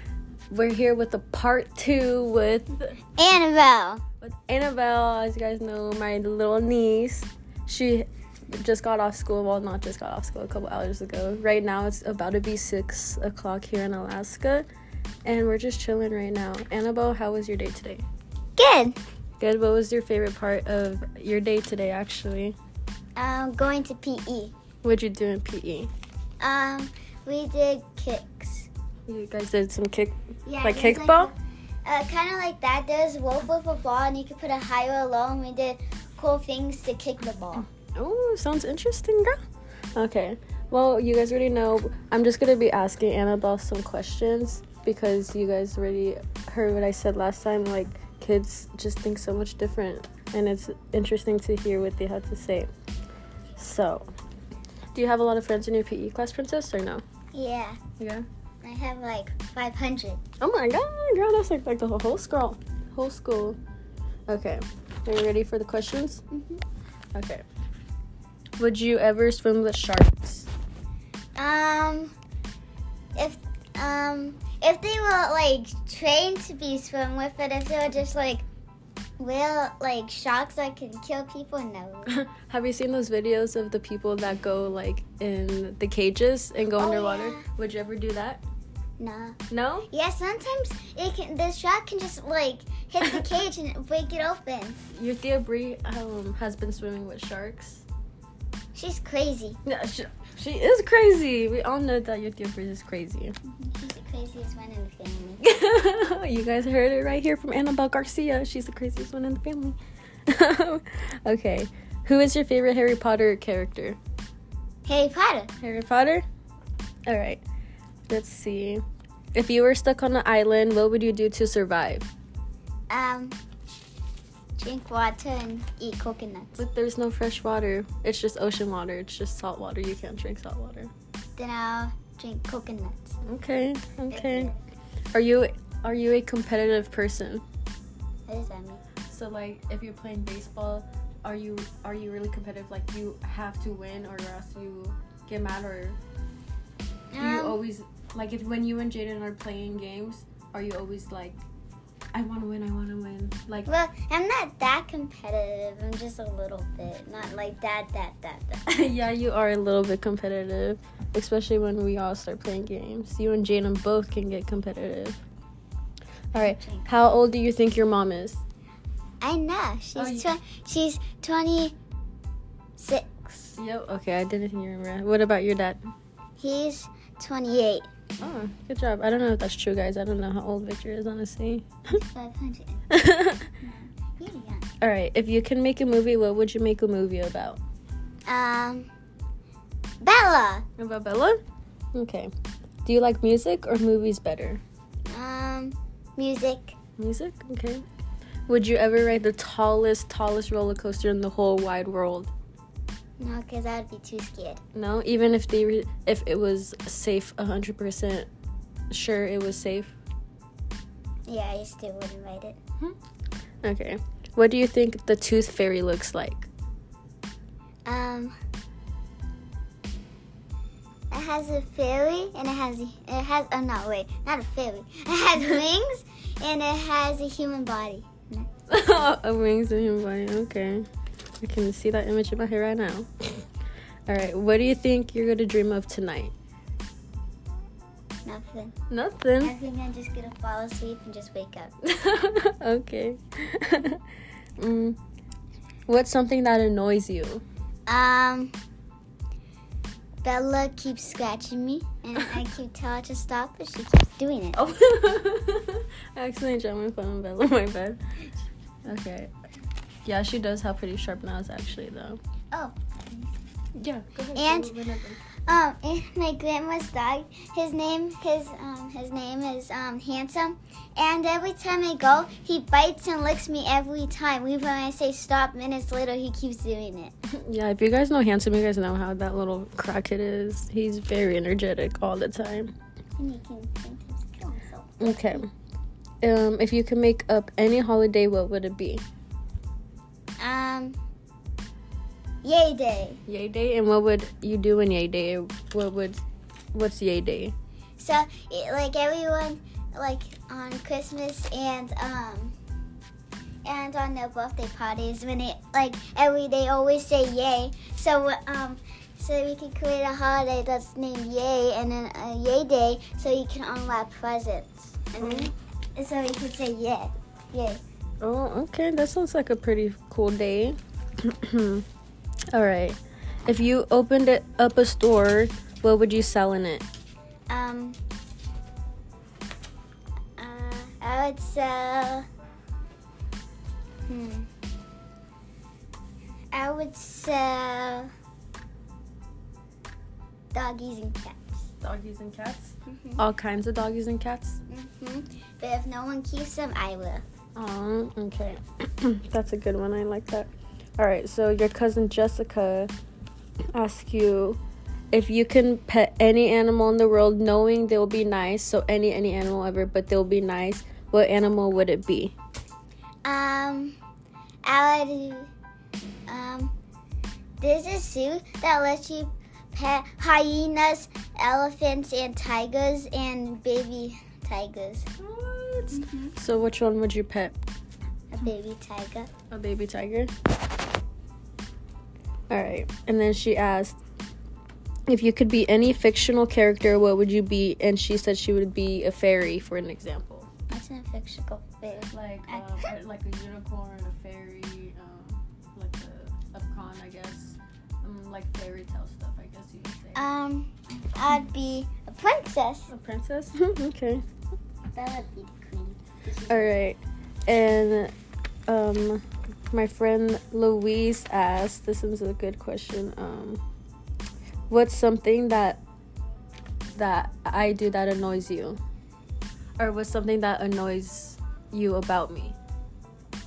We're here with the part two with, Annabelle. with Annabelle. As you guys know, my little niece. She just got off school. Well, not just got off school, a couple hours ago. Right now, it's about to be six o'clock here in Alaska. And we're just chilling right now. Annabelle, how was your day today? Good. Good. What was your favorite part of your day today, actually? Um, going to PE. What'd you do in E? PE? Um, we did kicks. You guys did some kick, Yeah. like there's kickball? uh, kind of like that. There's wolf with a ball, and you could put a high or a low. And we did cool things to kick the ball. Oh, sounds interesting, girl. Okay. Well, you guys already know. I'm just gonna be asking Annabelle some questions because you guys already heard what I said last time. Like kids just think so much different, and it's interesting to hear what they had to say. So, do you have a lot of friends in your PE class, Princess, or no? Yeah. Yeah. I have like 500. Oh my god, girl, that's like like the whole school, whole school. Okay. Are you ready for the questions? Mhm. Okay. Would you ever swim with sharks? Um, if um if they were like trained to be swim with, but if they were just like real like sharks that can kill people, no. Have you seen those videos of the people that go like in the cages and go Oh, underwater? yeah. Would you ever do that? No. No? Yeah, sometimes it can. The shark can just like hit the cage and break it open. Your Thea Bree um, has been swimming with sharks. She's crazy. Yeah, she, she is crazy. We all know that your Thea Bree is crazy. She's the craziest one in the family. you guys heard it right here from Annabelle Garcia. She's the craziest one in the family. okay. Who is your favorite Harry Potter character? Harry Potter. Harry Potter? All right. Let's see. If you were stuck on an island, what would you do to survive? Um, drink water and eat coconuts. But there's no fresh water. It's just ocean water. It's just salt water. You can't drink salt water. Then I'll drink coconuts. Okay. Okay. Are you are you a competitive person? What does that mean? So like if you're playing baseball, are you are you really competitive? Like you have to win or else you get mad or do you Um, always like if when you and Jaden are playing games, are you always like I want to win, I want to win. Like well, I'm not that competitive. I'm just a little bit. Not like that, that, that, that. yeah, you are a little bit competitive, especially when we all start playing games. You and Jaden both can get competitive. All right. How old do you think your mom is? I know. She's Oh, you- tw- she's 26. Yep. Okay, I didn't hear remember. What about your dad? He's 28. Oh, good job. I don't know if that's true, guys. I don't know how old Victor is, honestly. 500. You're young. all right. If you can make a movie, what would you make a movie about? Um, Bella. About Bella? Okay. Do you like music or movies better? Um, music. Music? Okay. Would you ever ride the tallest, tallest roller coaster in the whole wide world? No, because I would be too scared. No, even if they re- if it was safe, hundred percent sure it was safe. Yeah, I still wouldn't write it. Okay. What do you think the tooth fairy looks like? Um, it has a fairy and it has it has oh no wait not a fairy it has wings and it has a human body. a wings and human body. Okay, I can see that image in my head right now. All right. What do you think you're gonna dream of tonight? Nothing. I Nothing. think I'm just gonna fall asleep and just wake up. okay. mm. What's something that annoys you? Um, Bella keeps scratching me and I keep telling her to stop, but she keeps doing it. Oh, I accidentally dropped my phone in bed. My bed. Okay. Yeah, she does have pretty sharp nails, actually, though. Oh. Yeah. Go ahead. And- Um, and my grandma's dog. His name, his um, his name is um, handsome. And every time I go, he bites and licks me every time. Even when I say stop, minutes later he keeps doing it. yeah, if you guys know handsome, you guys know how that little crackhead is. He's very energetic all the time. And he can sometimes kill himself. Okay. Um, if you could make up any holiday, what would it be? Um, Yay day. Yay Day, and what would you do in Yay Day? What would, what's Yay Day? So it- like everyone like on Christmas and um and on their birthday parties when it like every they always say yay. So um so we can create a holiday that's named Yay and then a Yay Day so you can unwrap presents and then so you can say yay. Yay. Oh, okay. That sounds like a pretty cool day. All right. If you opened it up a store, what would you sell in it? Um, uh, I would sell. Hmm. I would sell doggies and cats. Doggies and cats. Mhm. All kinds of doggies and cats. hmm But if no one keeps them, I will. Oh, okay. That's a good one. I like that. All right. So your cousin Jessica asked you if you can pet any animal in the world, knowing they'll be nice. So any any animal ever, but they'll be nice. What animal would it be? Um, I would. Um, there's a zoo that lets you pet hyenas, elephants, and tigers, and baby tigers. So which one would you pet? A baby tiger. A baby tiger. All right. And then she asked if you could be any fictional character, what would you be? And she said she would be a fairy for an example. That's an fictional baby. Like uh, um, or like a unicorn, a fairy, um, like a upcon, I guess. Um, like fairy tale stuff, I guess you could say. Um, I'd be a princess. a princess? okay. That would be the queen. All right. And um my friend Louise asked, this is a good question. Um what's something that that I do that annoys you? Or what's something that annoys you about me?